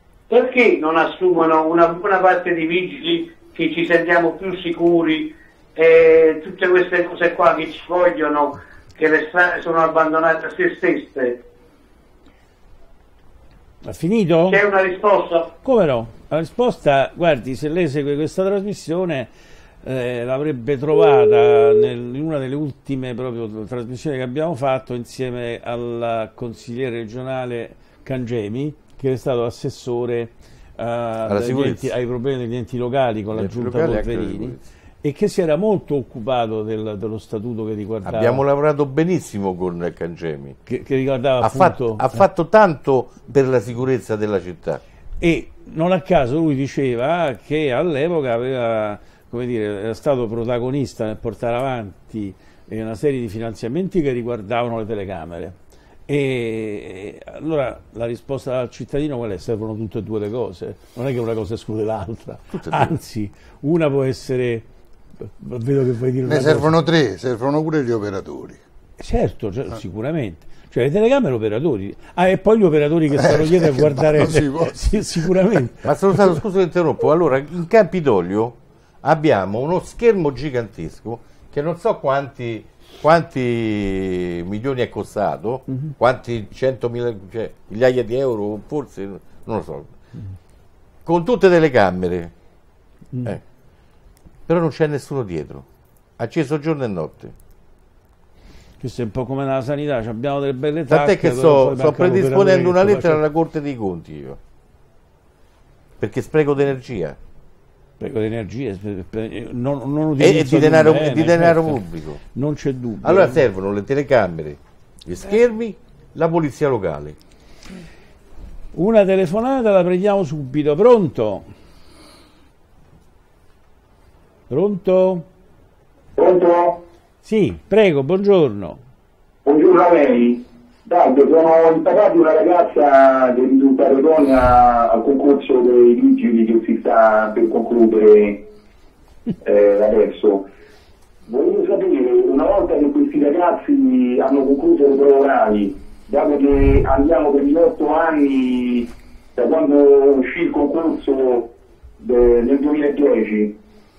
perché non assumono una buona parte di vigili che ci sentiamo più sicuri e tutte queste cose qua che ci vogliono, che le strade sono abbandonate a se stesse? Ha finito? C'è una risposta? Come no? La risposta, guardi, se lei segue questa trasmissione eh, l'avrebbe trovata nel- in una delle ultime proprio trasmissioni che abbiamo fatto insieme al consigliere regionale Cangemi, che è stato assessore eh, sicurezza. enti- ai problemi degli enti locali con la giunta e alla Polverini sicurezza. e che si era molto occupato del- dello statuto che riguardava, Abbiamo lavorato benissimo con Cangemi. che, che riguardava Ha appunto fatto, ha fatto tanto per la sicurezza della città. E non a caso lui diceva che all'epoca aveva, come dire, era stato protagonista nel portare avanti eh, una serie di finanziamenti che riguardavano le telecamere. E allora la risposta al cittadino qual è? Servono tutte e due le cose, non è che una cosa esclude l'altra, anzi una può essere vedo che vuoi dire Ne servono tre, servono pure gli operatori. cosa. Certo, cioè, sicuramente. Cioè le telecamere operatori. Ah, e poi gli operatori che Eh, stanno dietro a che guardare. Sì, sicuramente. Ma sono stato, scusa che interrompo, allora in Campidoglio abbiamo uno schermo gigantesco che non so quanti, quanti milioni è costato, Mhm. quanti centomila, cioè, migliaia di euro, forse, non lo so, con tutte delle camere, Mm. Eh. però non c'è nessuno dietro, acceso giorno e notte. Questo è un po' come nella sanità, abbiamo delle belle Tant'è tacche. che sto, sto predisponendo una lettera alla Corte dei Conti io, perché spreco di Spreco di energia, spe- spe- non, non e, e utilizzo di denaro, bene, di denaro certo. pubblico. Non c'è dubbio. Allora servono le telecamere, gli schermi, la polizia locale. Una telefonata la prendiamo subito. Pronto? Pronto? Pronto? Sì, prego, buongiorno. Buongiorno a lei. Salve, sono impagato una ragazza che è risultata idonea al concorso dei vigili che si sta per concludere eh, adesso. Volevo sapere, una volta che questi ragazzi hanno concluso le prove orali, dato che andiamo per gli otto anni da quando uscì il concorso de- nel 2010,